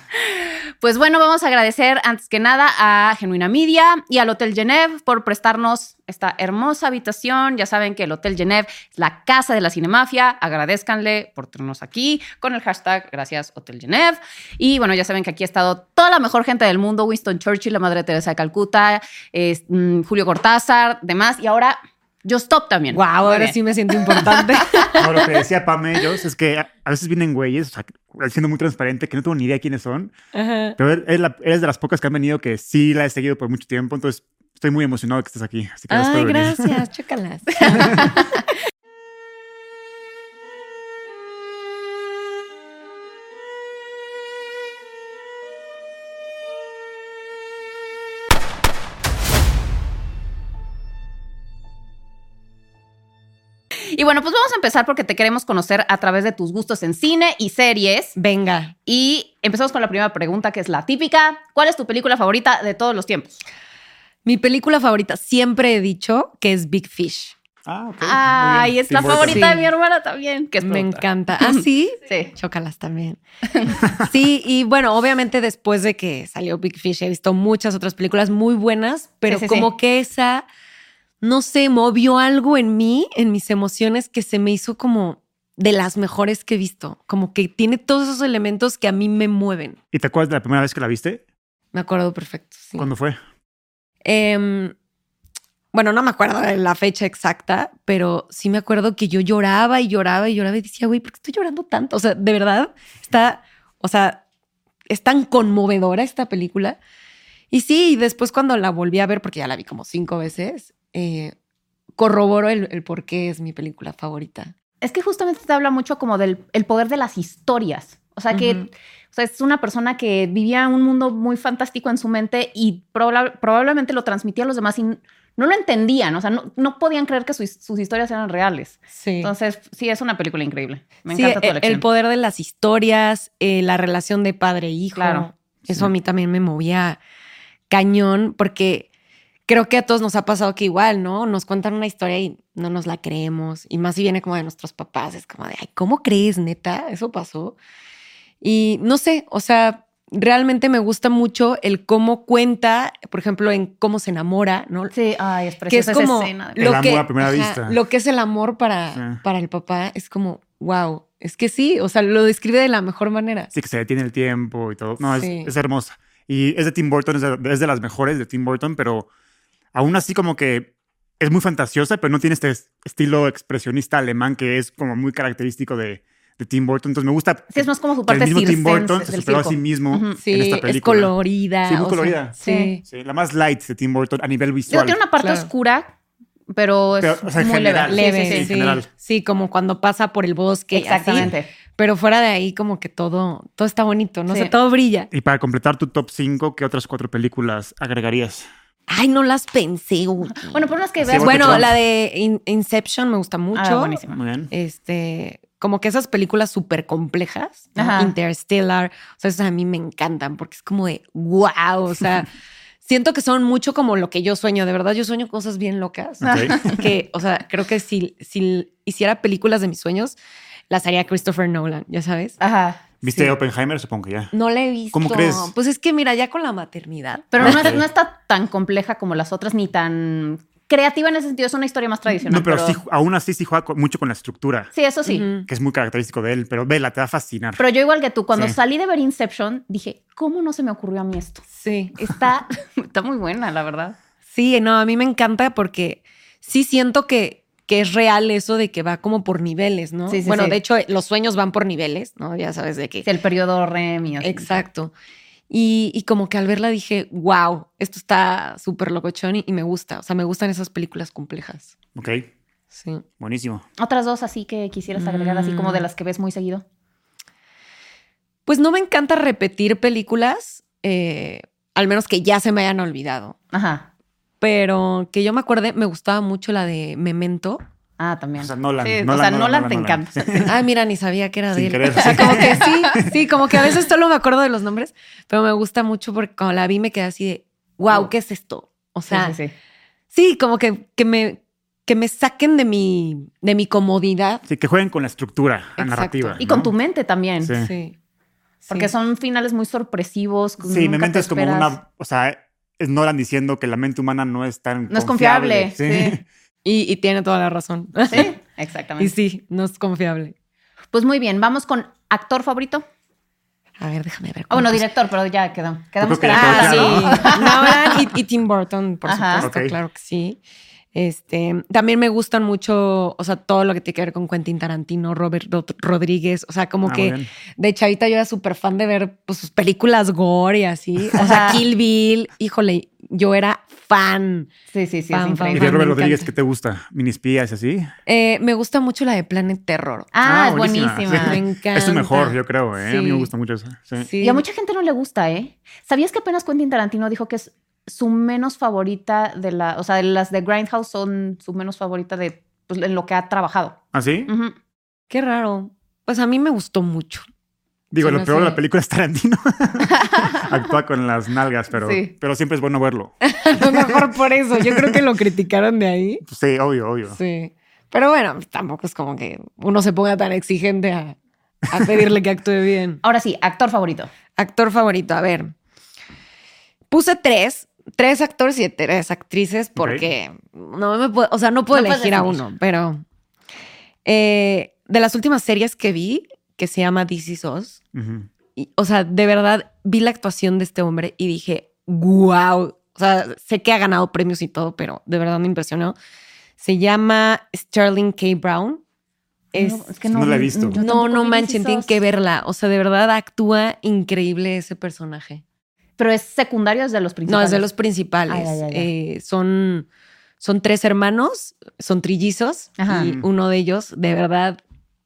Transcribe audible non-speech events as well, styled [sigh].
Pues bueno, vamos a agradecer antes que nada a Genuina Media y al Hotel Genève por prestarnos esta hermosa habitación. Ya saben que el Hotel Genève es la casa de la cinemafia. Agradezcanle por tenernos aquí con el hashtag Gracias Hotel Genève. Y bueno, ya saben que aquí ha estado toda la mejor gente del mundo: Winston Churchill, la Madre Teresa de Calcuta, es, mm, Julio Cortázar, demás. Y ahora. Yo stop también. Wow, Muy ahora bien. sí me siento [laughs] importante. [laughs] No, lo que decía Pam ellos es que a a veces vienen güeyes, o sea, siendo muy transparente, que no tengo ni idea quiénes son, Ajá. pero él- él la- eres de las pocas que han venido que sí la he seguido por mucho tiempo, entonces estoy muy emocionado que estés aquí. Así que gracias Ay, por venir. [laughs] gracias, chócalas. Y bueno, pues vamos a empezar porque te queremos conocer a través de tus gustos en cine y series. Venga. Y empezamos con la primera pregunta, que es la típica. ¿Cuál es tu película favorita de todos los tiempos? Mi película favorita, siempre he dicho que es Big Fish. [laughs] Ah, ok. Muy Ay, bien. es la Tim Burton. favorita de Sí. mi hermana también, que es Me productora. encanta. ¿Ah, [laughs] sí? Sí. Chócalas también. [laughs] Sí, y bueno, obviamente después de que salió Big Fish he visto muchas otras películas muy buenas, pero Sí, sí, como sí. que esa, no sé, movió algo en mí, en mis emociones, que se me hizo como de las mejores que he visto. Como que tiene todos esos elementos que a mí me mueven. ¿Y te acuerdas de la primera vez que la viste? Me acuerdo perfecto. sí. ¿Cuándo fue? Em, bueno, no me acuerdo de la fecha exacta, pero sí me acuerdo que yo lloraba y lloraba y lloraba y decía, güey, ¿por qué estoy llorando tanto? O sea, de verdad, está, o sea, es tan conmovedora esta película. Y sí, y después cuando la volví a ver, porque ya la vi como cinco veces, eh, corroboro el, el por qué es mi película favorita. Es que justamente te habla mucho como del el poder de las historias. O sea, que Ujú. o sea, es una persona que vivía un mundo muy fantástico en su mente y proba- probablemente lo transmitía a los demás y n- no lo entendían. O sea, no, no podían creer que sus, sus historias eran reales. Sí. Entonces, sí, es una película increíble. Me Sí, e, encanta tu el, el elección. poder de las historias, eh, la relación de padre e hijo. Claro. Eso Sí. a mí también me movía cañón porque creo que a todos nos ha pasado que igual, ¿no? Nos cuentan una historia y no nos la creemos. Y más si viene como de nuestros papás, es como de, ay, ¿cómo crees, neta? Eso pasó. Y no sé, o sea, realmente me gusta mucho el cómo cuenta, por ejemplo, en cómo se enamora, ¿no? Sí, ay, es que es preciosa esa como escena. El amor a primera vista. lo que es el amor para, Sí. para el papá es como wow es que sí o sea lo describe de la mejor manera Sí, que se detiene el tiempo y todo. No, es- Sí. es, hermosa. Y es de Tim Burton, es de, es de las mejores de Tim Burton, pero aún así como que es muy fantasiosa, pero no tiene este es- estilo expresionista alemán que es como muy característico de, de Tim Burton. Entonces me gusta Sí, es más como su que el parte mismo Tim circense Burton se del superó a circo. sí mismo Ujú. sí en esta es película. colorida Sí, muy o sea, colorida. sí Sí, la más light de Tim Burton a nivel Digo, visual. tiene una parte Claro. oscura, pero es Pero, o sea, en muy leve. general, Sí, leve sí, sí. en general. Sí, como cuando pasa por el bosque así. Exactamente. pero fuera de ahí como que todo todo está bonito no Sí. sé todo brilla Y para completar tu top 5, ¿qué otras cuatro películas agregarías? ay no las pensé Uki. Bueno, por unas que Sí, veas. bueno bueno, Trump. la de In- Inception me gusta mucho Ah, buenísima. Muy bien. este, como que esas películas súper complejas, ¿no? Ajá. Interstellar, o sea, esas a mí me encantan porque es como de wow, o sea, siento que son mucho como lo que yo sueño, de verdad yo sueño cosas bien locas, [laughs] Ok. que, o sea, creo que si, si hiciera películas de mis sueños, las haría Christopher Nolan, ya sabes. Ajá. ¿Viste Sí. Oppenheimer? Supongo que ya. No la he visto. ¿Cómo crees? Pues es que mira, ya con la maternidad. Pero no, Ah, es- ok. no está tan compleja como las otras, ni tan creativa en ese sentido. Es una historia más tradicional. No, pero, sí, aún así sí juega con- mucho con la estructura, Sí, eso sí. Ujú. que es muy característico de él. Pero vela, te va a fascinar. Pero yo, igual que tú, cuando Sí. salí de ver Inception, dije, ¿cómo no se me ocurrió a mí esto? Sí. Está, [laughs] está muy buena, la verdad. Sí, no, a mí me encanta porque sí siento que, que es real eso de que va como por niveles, ¿no? Sí, sí, bueno, sí. de hecho, los sueños van por niveles, ¿no? Ya sabes de qué. Sí, El periodo REM y así. Exacto. Y, y como que al verla dije, wow, esto está súper locochón y, y me gusta. O sea, me gustan esas películas complejas. Ok, Sí. buenísimo. Otras dos así que quisieras agregar, así como de las que ves muy seguido. Pues no me encanta repetir películas, eh, al menos que ya se me hayan olvidado. Ajá. [laughs] Pero que yo me acuerde, me gustaba mucho la de Memento. Ah, también. O sea, Nolan. Sí, Nolan, o sea, Nolan, Nolan, Nolan, te Nolan. encanta. Ah, mira, ni sabía que era Sin de él. querer. O [laughs] sea, como que sí, [laughs] sí, como que a veces solo me acuerdo de los nombres, pero me gusta mucho porque cuando la vi me quedé así de, wow, ¿qué es esto? O Sí, sea, sí, sí, sí. como que, que, me, que me saquen de mi, de mi comodidad. Sí, que jueguen con la estructura, la Exacto. narrativa. Y con ¿no? tu mente también. Sí. Sí. Porque Sí. son finales muy sorpresivos. que Sí, Pues nunca mi mente te es como esperas. una. O sea, es Nolan diciendo que la mente humana no es tan. No es confiable, Sí. Ah, Y, y tiene toda la razón. [laughs] [laughs] Sí, y exactamente. sí, no es confiable. Pues muy bien, vamos con actor favorito. A ver, déjame ver. Ah, bueno, cuántos- director, pero ya quedó. Quedamos Pues creo que con ya quedó Ah, actor. sí. claro. [laughs] Nolan y, y Tim Burton, por Ajá. supuesto, Ok. claro que sí. Este, también me gustan mucho, o sea, todo lo que tiene que ver con Quentin Tarantino, Robert Rod- Rodríguez, o sea, como Ah, muy que bien. de chavita yo era súper fan de ver pues, sus películas gore y así, o sea, [laughs] Ajá. Kill Bill, híjole, yo era fan. Sí, sí, sí, Fan, es fan, Y increíble. Ay, de me Robert Rodríguez, encanta. ¿qué te gusta? ¿Minispías así? Eh, me gusta mucho la de Planet Terror. Ah, Ah, es buenísima. buenísima. Me Sí. encanta. Es su mejor, yo creo, ¿eh? A mí Sí. me gusta mucho eso. Sí. Sí. Y a mucha gente no le gusta, ¿eh? ¿Sabías que apenas Quentin Tarantino dijo que es su menos favorita de la, o sea, de las de Grindhouse son su menos favorita de pues, en lo que ha trabajado. ¿Ah, sí? Ujú. Qué raro. Pues a mí me gustó mucho. [laughs] Digo, Se lo me peor de hace- la película [laughs] es Tarantino. Actúa con las nalgas, pero, Sí. pero siempre es bueno verlo. A lo mejor por eso. Yo creo que lo criticaron de ahí. Pues Sí, obvio, obvio. Sí. Pero bueno, tampoco es como que uno se ponga tan exigente a, a pedirle que actúe bien. Ahora sí, actor favorito. Actor favorito, a ver. Puse tres, tres actores y tres actrices porque no me puedo, o sea, no puedo No puedes elegir a decidir. uno, pero eh, de las últimas series que vi, que se llama This Is Us, Ujú. y, o sea, de verdad vi la actuación de este hombre y dije, wow. O sea, sé que ha ganado premios y todo, pero de verdad me impresionó. Se llama Sterling K. Brown. Es, No, es que no la he visto. yo no, tampoco no vi manchen, This Is tienen Us. que verla. O sea, de verdad actúa increíble ese personaje. Pero es secundario desde los No, principales. es de los principales. Ah, ya, ya, ya. Eh, son, son tres hermanos, son trillizos Ajá. y uno de ellos, de verdad,